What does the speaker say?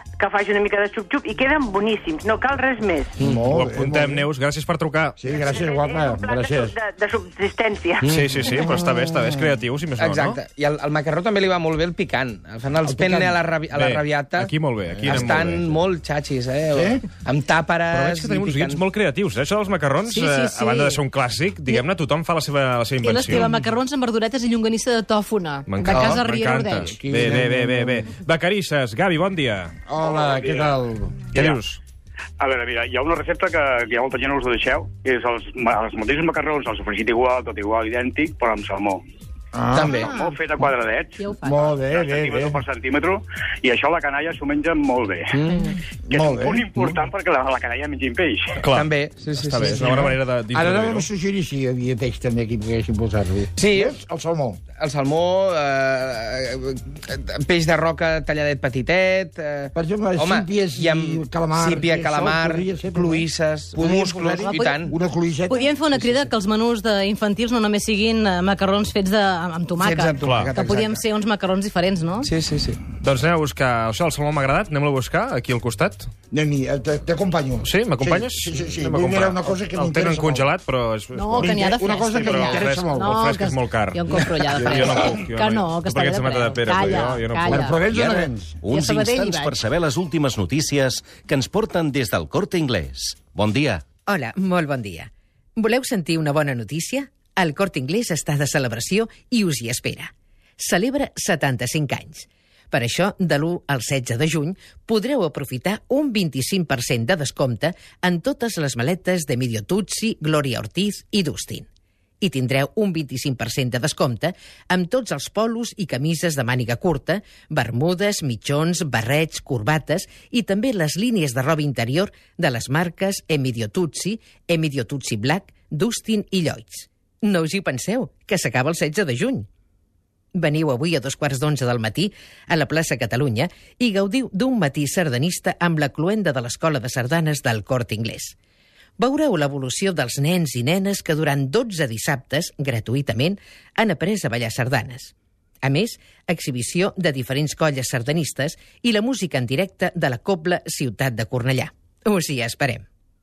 que faci una mica de xup-xup, i queden boníssims, no cal res més. Ho Mm. Molt bé, molt apuntem, bé. Neus. Gràcies per trucar. Sí, gràcies, És- guapa. És un plat Gràcies. de, de, de subsistència. Sí, sí, sí, però està bé, està bé. És creatiu, si més no, Exacte. I al, al macarró també li va molt bé el picant. Fan els el penne a la, rabi, a la Bé, rabiata. aquí molt bé, aquí anem Estan molt bé. molt xatxis, eh? Sí? Amb tàperes... no? Però veig que tenim i uns picant. guions molt creatius, eh? Això dels macarrons, Sí, sí, eh, sí. a banda de ser un clàssic, diguem-ne, tothom fa la seva, la seva Té invenció. l'Esteve Macarrons amb verduretes i llonganissa de tòfona. De M'encanta, casa Riera m'encanta. Ordeix. Bé, bé, bé, bé, bé. Vacarisses, Gavi, bon dia. Hola, què tal? Què dius? A veure, mira, hi ha una recepta que, que hi ha molta gent no us la deixeu, que és els, ma- els mateixos macarrons, el sofregit igual, tot igual, idèntic, però amb salmó. Ah, També. Ah. Salmó fet a quadradets, Ja ho faig. Molt bé, bé, bé. centímetre per centímetre, i això la canalla s'ho menja molt bé. Mm, que és molt un bé. punt important perquè la, la canalla mengin peix. Clar, També. Sí, sí, està sí, bé, sí, és una bona manera de Ara no d'introduir-ho. vam suggerir si hi havia peix també aquí poguéssim posar-li. Sí. Veus? El salmó. El salmó, eh, eh, peix de roca talladet petitet... Eh, Per exemple, sípies i calamar, i Sípia, això calamar, podria ser, però- cloïsses, Podríem musclos, posar-hi i tant. Una cloïsseta. Podríem fer una crida que els menús de infantils no només siguin eh, macarrons fets de, amb amb tomàquet, Fets amb tomàquet, que podíem exacte. ser uns macarrons diferents, no? Sí, sí, sí. Doncs anem a buscar... Això, el salmó m'ha agradat, anem-lo a buscar, aquí al costat. Neni, eh, te- t'acompanyo. Sí, m'acompanyes? Sí, sí, sí. Anem a Vull comprar. mirar una cosa que El tenen m'interessa molt. congelat, però... És, és No, bo. que n'hi ha de Una fresc, cosa que però el m'interessa fresc- molt. el fresc és molt car. Jo en compro allà de Jo, fresc. jo no puc. Jo que no, no, que tu està perquè allà ets una mata de pera, Calla, jo- jo no puc. calla. Però ells I no ara, vens. I a uns Sabadell hi instants per vaig. saber les últimes notícies que ens porten des del Corte Inglés. Bon dia. Hola, molt bon dia. Voleu sentir una bona notícia? El Corte Inglés està de celebració i us hi espera. Celebra 75 anys. Per això, de l'1 al 16 de juny, podreu aprofitar un 25% de descompte en totes les maletes de Midio Tutsi, Gloria Ortiz i Dustin. I tindreu un 25% de descompte amb tots els polos i camises de màniga curta, bermudes, mitjons, barrets, corbates i també les línies de roba interior de les marques Emidio Tutsi, Emidio Tutsi Black, Dustin i Lloyds. No us hi penseu, que s'acaba el 16 de juny. Veniu avui a dos quarts d'onze del matí a la plaça Catalunya i gaudiu d'un matí sardanista amb la cluenda de l'Escola de Sardanes del Cort Inglés. Veureu l'evolució dels nens i nenes que durant 12 dissabtes, gratuïtament, han après a ballar sardanes. A més, exhibició de diferents colles sardanistes i la música en directe de la Cobla Ciutat de Cornellà. Us hi esperem.